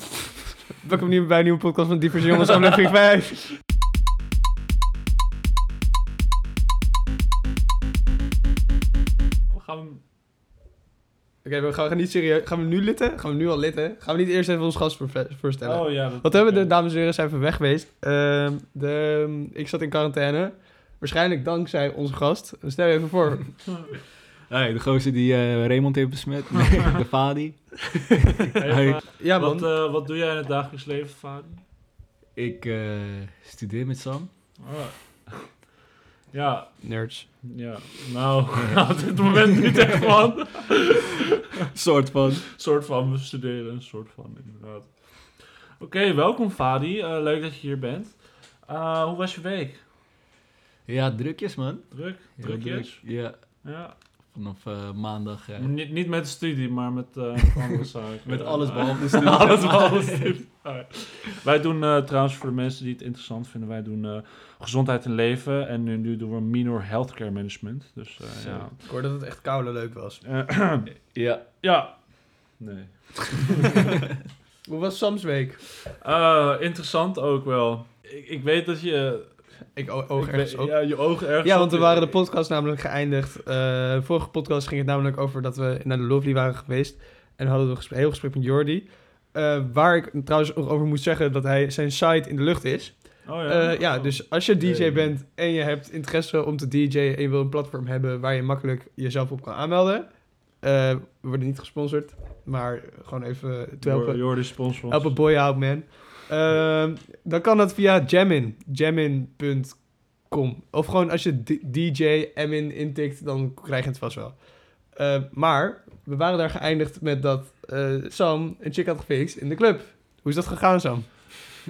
Welkom nu bij een nieuwe podcast van Diepers Jongens, aflevering 5. we gaan hem- Oké, we gaan, we gaan niet serieus. Gaan we nu litten? Gaan we nu al litten? Gaan we niet eerst even ons gast voorve- voorstellen? Oh ja. Dat, Wat hebben de oké. dames en heren zijn even weg geweest. Ehm, de, ik zat in quarantaine. Waarschijnlijk dankzij onze gast. Stel je even voor. Hey, de gozer die eh, Raymond heeft besmet. Nee, de Fadi. Hey, Hey. Ja, man. wat, eh, wat doe jij in het dagelijks leven, vader? Ik eh, studeer met Sam. Ah. Ja, Nerds. ja. Nou, op dit moment niet echt van. soort van. soort van, we studeren een soort van, inderdaad. Oké, welkom Fadi. Eh, leuk dat je hier bent. Eh, hoe was je week? Ja, drukjes man. Druk? Heel Drukjes? druk. Ja, Ja. vanaf eh, maandag. eh, Niet, niet met de studie, maar met eh, met andere zaken. met alles Eh, behalve de studie. Alles behalve studie. Alright. Wij doen eh, trouwens, voor de mensen die het interessant vinden, wij doen eh, gezondheid en leven. En nu, nu doen we minor healthcare management. Dus eh, Zo. ja. Ik hoorde dat het echt koude leuk was. Eh, Ja. ja. Nee. Hoe was Sam's week? Eh, interessant ook wel. Ik, ik weet dat je... Ik o- oog ik ergens weet- op. Ja, je ogen ergens Ja, op. want we waren de podcast namelijk geëindigd. eh, vorige podcast ging het namelijk over dat we naar de Lovely waren geweest. En hadden we een gesprek- heel gesprek met Jordi. Eh, waar ik trouwens nog over moet zeggen dat hij zijn site in de lucht is. Oh, ja. Eh, ja, dus als je DJ Hey. bent en je hebt interesse om te DJ en je wil een platform hebben waar je makkelijk jezelf op kan aanmelden. eh, we worden niet gesponsord, maar gewoon even te helpen. Jor- Jordi sponsor. ons. Help a boy out, man. Ehm, dan kan dat via Jamin. Jamin.com. Of gewoon als je D- DJ Emin intikt, dan krijg je het vast wel. Ehm, maar we waren daar geëindigd met dat eh, Sam een chick had gefixt in de club. Hoe is dat gegaan, Sam?